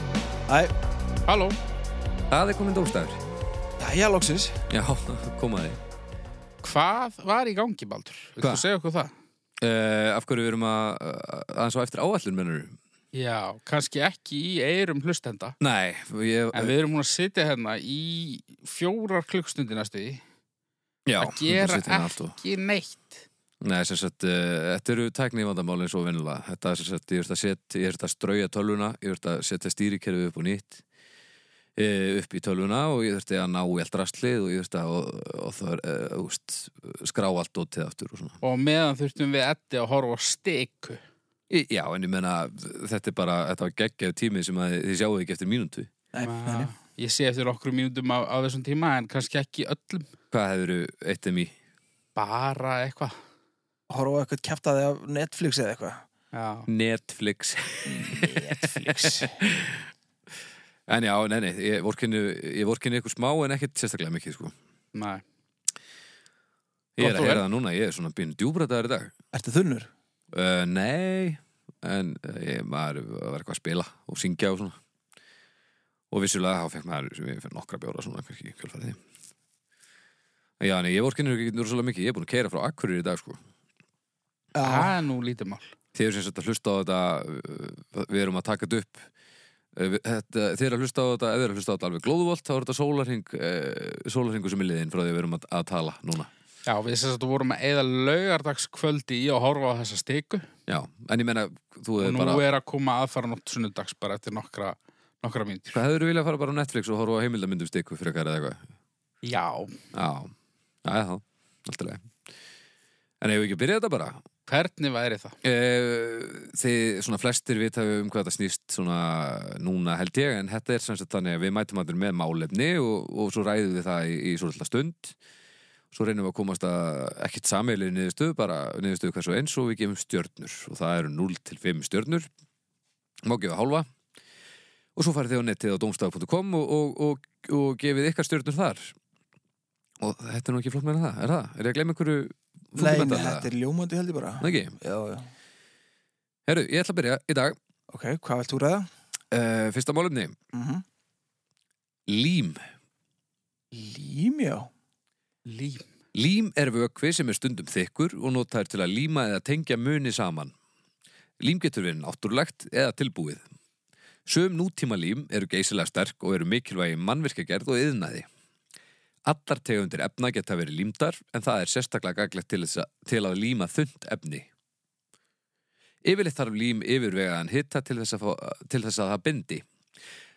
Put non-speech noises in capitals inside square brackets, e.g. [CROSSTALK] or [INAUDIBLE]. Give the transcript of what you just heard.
Æ, Halló Það er komin dómstafur. jæja, loksins. Já, [LAUGHS] komaði. Hvað var í gangi, Baldur? Viltu Hvað? segja okkur það? Uh, af hverju við erum að, aðeins á eftir áallun, mennur? Já, kannski ekki í eirum hlustenda Nei, ég... En við erum múin að sitja hérna í fjórar klukkstundir næstu í já, að gera sitjum hérna allt og- ekki neitt Nei, sem sagt, uh, þetta eru tæknið vandamálinn svo vennilega. Þetta er sem sagt, ég er að setja, ég er að strauja tölvuna, ég er að setja stýrikerfið upp og nýtt eh, upp í tölvuna og ég þurfti að ná í allt rastlið og ég þurfti að og, og það er, uh, úst, skrá allt dótið aftur og svona. Og meðan þurftum við Eddi að horfa á steku Í, já, en ég meina, þetta er bara, þetta var geggjaf tími sem að þið sjáu ekki eftir mínútu. Nei, nei, nei. Ég sé eftir okkur mínútum á, á þessum tíma En kannski ekki öllum Hvað hefur eitt em í? Bara eitthvað Horfa á eitthvað kæftaði af Netflix eða eitthvað. Já, Netflix. Netflix. En já, nei, nei, ég vorkinni, ég vorkinni ykkur smá en ekkert sérstaklega mikið, sko. næ Ég er Gott og að vel. heyra það núna, ég er svona býn djúbrataður í dag. Ertu þunnur? Uh, nei, en uh, ég, maður var eitthvað að spila og syngja og svona. Og vissulega þá fekk maður sem ég fyrir nokkra bjóra svona kannski kjölfærið því. En Já, nei, ég vorkinni ekki nú svolítið mikið. Ég er búin að keira frá Akkurir í dag, sko. Já. Það er nú lítið mál Þið eru sem sagt að hlusta á þetta, uh, við erum að taka þetta upp. Uh, við- Þetta, þið eru að hlusta á þetta, ef þið eru að hlusta á þetta alveg glóðvolt, þá er þetta sólarhing, uh, sólarhingu sem er liðin frá því við erum að, að tala núna. Já, við sem þetta vorum að eða laugardagskvöldi í að horfa á þessa steku Já, en ég meina, þú Og hefur nú bara... er að koma aðfara nótt sunnudags bara eftir nokkra, nokkra mínútur. Hvað hefur þú viljað fara bara á Netflix og horfa á heimildamindum stikku fyrir eða eitthvað? Já, Já, já, já, alltaf leið. En hefur ekki byrjað þetta bara? hvernig væri það? E, þið, svona flestir vita um hvað þetta snýst svona núna held ég, en þetta er sem sagt þannig að við mætum allir með málefni og, og svo ræðum við það í, í svo alltaf stund. Svo reynum við að komast að ekkit sameilir niðurstöðu, bara niðurstöðu hversu eins og við gefum stjörnur. Og það eru 0 til 5 stjörnur. Má gefa hálfa. Og svo farið þið á netið á domstaf.com og, og, og, og gefið ykkar stjörnur þar. Og þetta er nú ekki flott meina það, er það? Er ég að gleyma einhverju Nei, fúkubenda? nei, þetta er ljómandi held ég bara. Nei, ekki. Já, já. Herru, ég ætla að byrja í dag Ok, hvað vilt þú ræða? uh, Fyrsta málumni Mm Lím Lím, já. Lím. Lím er vökvi sem er stundum þykkur og notaður til að líma eða tengja muni saman. Lím getur verið náttúrulegt eða tilbúið. Sum nútíma lím eru geysilega sterk og eru mikilvægi mannvirkjagerð og yðnaði. Allar tegundir efna geta verið límdar en það er sérstaklega gaglegt til, þess að, til að líma þund efni. Yfirleitt þarf lím yfirvegaðan hita til þess, að fá, til þess að það bindi.